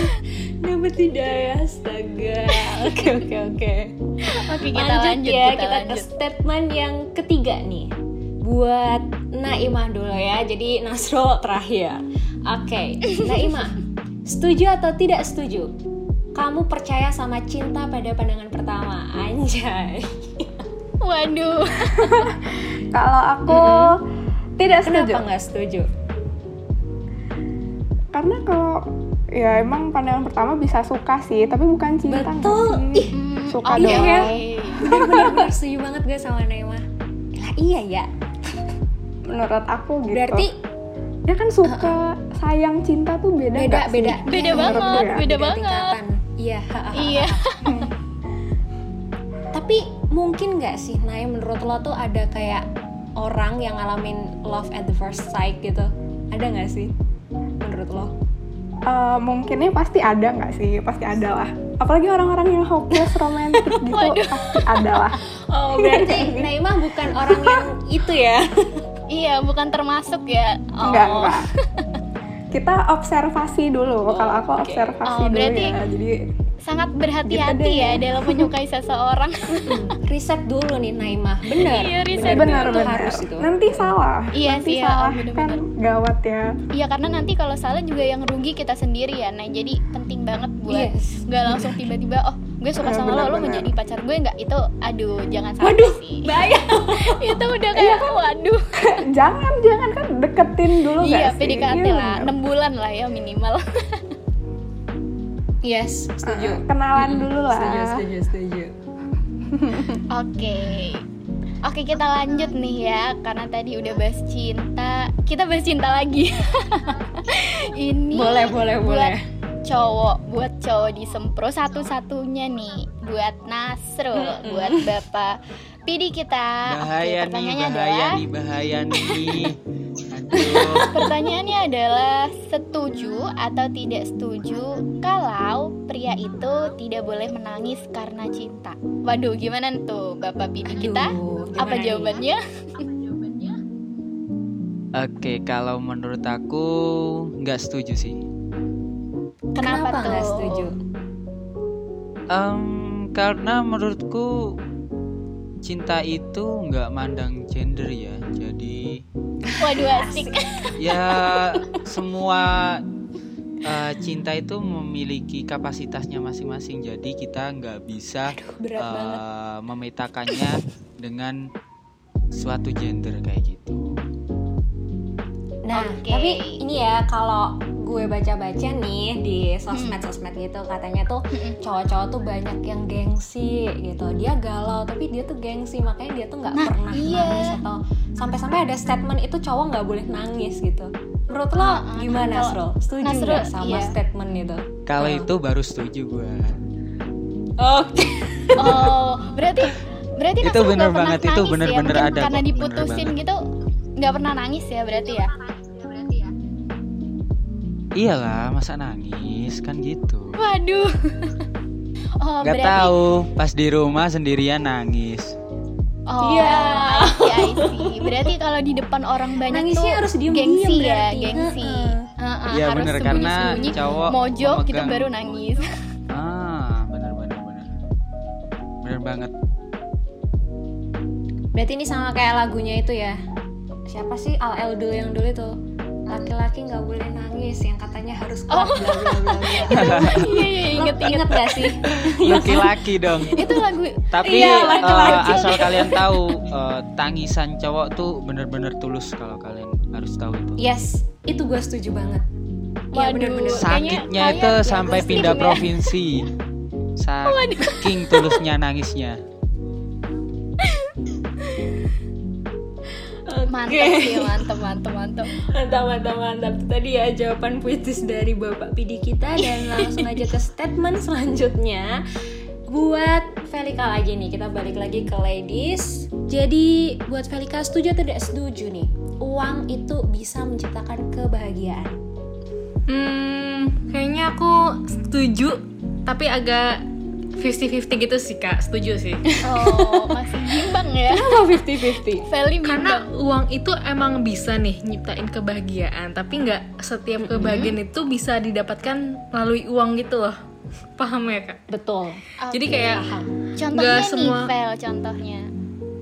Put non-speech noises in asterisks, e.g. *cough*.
Dapat tidak ya, astaga. *laughs* Oke oke oke. Oke kita Lanjut, lanjut, ya, kita, kita, lanjut. ke statement yang ketiga nih. Buat Naimah dulu ya. Jadi Nasro terakhir. Oke, Naimah. Setuju atau tidak setuju? Kamu percaya sama cinta pada pandangan pertama? Anjay. Waduh, Kalau aku Oh, tidak setuju. Kenapa nggak setuju? karena kalau ya emang pandangan pertama bisa suka sih tapi bukan cinta nggak Betul. sih? suka iya doang ya. Bener-bener setuju banget gue sama Naima. Lah iya ya. menurut aku gitu Berarti ya kan suka sayang cinta tuh beda beda nggak sih? beda. Iya. Beda banget, beda Beda banget. tingkatan. Iya. ha, ha, ha. Iya. Tapi mungkin nggak sih, Nay, menurut lo tuh ada kayak orang yang ngalamin love at the first sight gitu? Ada nggak sih? Menurut lo? Eh, mungkinnya pasti ada nggak sih pasti ada lah apalagi orang-orang yang hopeless *laughs* romantis gitu pasti ada lah Oh, berarti *laughs* Naima bukan orang yang itu ya? Iya, bukan termasuk ya. Oh. enggak enggak kita observasi dulu kalau aku observasi Oh, dulu berarti- ya jadi Sangat berhati-hati Gitu deh. ya dalam menyukai seseorang. *laughs* riset dulu nih Naima, bener? Iya, riset Itu benar-benar harus itu. nanti salah Iya nanti sih, ya, salah kan benar-benar. gawat ya Iya, karena nanti kalau salah juga yang rugi kita sendiri ya. Nah, jadi penting banget buat Yes. nggak langsung tiba-tiba oh gue suka sama lo, lo mau Benar-benar. jadi pacar gue nggak? Itu aduh jangan sampai Waduh, sih. *laughs* bahaya. itu udah Iya kayak kan? waduh. Eh, jangan jangan kan deketin dulu Iya, nggak sih? PDKT Iya, lah, benar. 6 bulan lah ya minimal. Yes, setuju. Eh, kenalan dulu lah setuju. Oke. Oke, kita lanjut nih ya karena tadi udah bahas cinta. Kita bahas cinta lagi. *laughs* Ini Boleh, boleh, boleh. buat cowok, buat cowok di Sempro satu-satunya nih buat Nasrul, buat Bapak Pidi kita. Bahaya Oke, nih, pertanyaannya ya. bahaya adalah nih, bahaya nih. Aduh. Pertanyaannya adalah setuju atau tidak setuju kalau pria itu tidak boleh menangis karena cinta. Waduh, gimana tuh Bapak Pidi kita? Apa jawabannya? Oke, kalau menurut aku nggak setuju sih. Kenapa, Kenapa tuh? nggak setuju? Em, karena menurutku cinta itu nggak mandang gender ya. Jadi *laughs* Waduh, asik. ya semua eh, cinta itu memiliki kapasitasnya masing-masing. Jadi kita nggak bisa Berat eh, banget. *laughs* memetakannya dengan suatu gender kayak gitu. Nah, Oke. tapi ini ya kalau gue baca-baca nih di sosmed-sosmed gitu katanya tuh cowok-cowok tuh banyak yang gengsi gitu. Dia galau tapi dia tuh gengsi makanya dia tuh nggak pernah iya. nangis atau sampai-sampai ada statement itu cowok nggak boleh nangis gitu. Menurut lo Ah, ah, gimana, kalau- Nasrul? Setuju Nasrul, nggak sama iya. statement itu? Kalau Hmm. itu baru setuju gua. Oke. *laughs* Oh, berarti berarti Itu Nasrul nggak bener pernah banget, itu nangis ya? bener-bener Mungkin ada Karena kok, bener diputusin banget. gitu nggak pernah nangis ya berarti ya? Iyalah, masa nangis kan gitu. *laughs* Waduh. Oh, Gak berarti tahu, pas di rumah sendirian nangis. Oh, Iya. I see, I see. Berarti kalau di depan orang banyak Nangisnya tuh harus diem-diem gengsi ya, berarti. gengsi. Heeh, Iya harus bener karena sembunyi-sembunyi, cowok mojok gitu memegang. baru nangis. *laughs* *laughs* Ah, bener bener bener. Bener *laughs* banget. Berarti ini sama kayak lagunya itu ya. Siapa sih LL dulu yang dulu itu? Laki-laki nggak boleh nangis yang katanya harus kuat bla bla bla *laughs* bla. Iya, iya, Lo inget inget. inget gak sih? Laki-laki dong. Itu lagu Tapi Iya, eh, laki-laki. asal kalian tahu eh, tangisan cowok tuh bener-bener tulus kalau kalian harus tahu itu. Yes, itu gue setuju banget. Iya Waduh. bener-bener Kayaknya Sakitnya itu kalian sampai muslim pindah ya. provinsi. *laughs* Saking tulusnya nangisnya. mantep sih, mantep, mantep, mantep. Mantap, mantap, mantap. Itu Tadi ya jawaban puitis dari Bapak Pidi kita *laughs* dan langsung aja ke statement selanjutnya. Buat Velika lagi nih, kita balik lagi ke ladies. Jadi buat Velika setuju atau tidak setuju nih? Uang itu bisa menciptakan kebahagiaan. Hmm, kayaknya aku setuju, tapi agak 50-50 gitu sih kak, setuju sih. Oh, masih bimbang ya. Kenapa 50-50? Feli bimbang. Karena uang itu emang bisa nih nyiptain kebahagiaan, tapi nggak setiap kebahagiaan itu bisa didapatkan melalui uang gitu loh. Paham ya kak? Betul. Jadi kayak Contohnya nggak semua. nih, Fel, contohnya.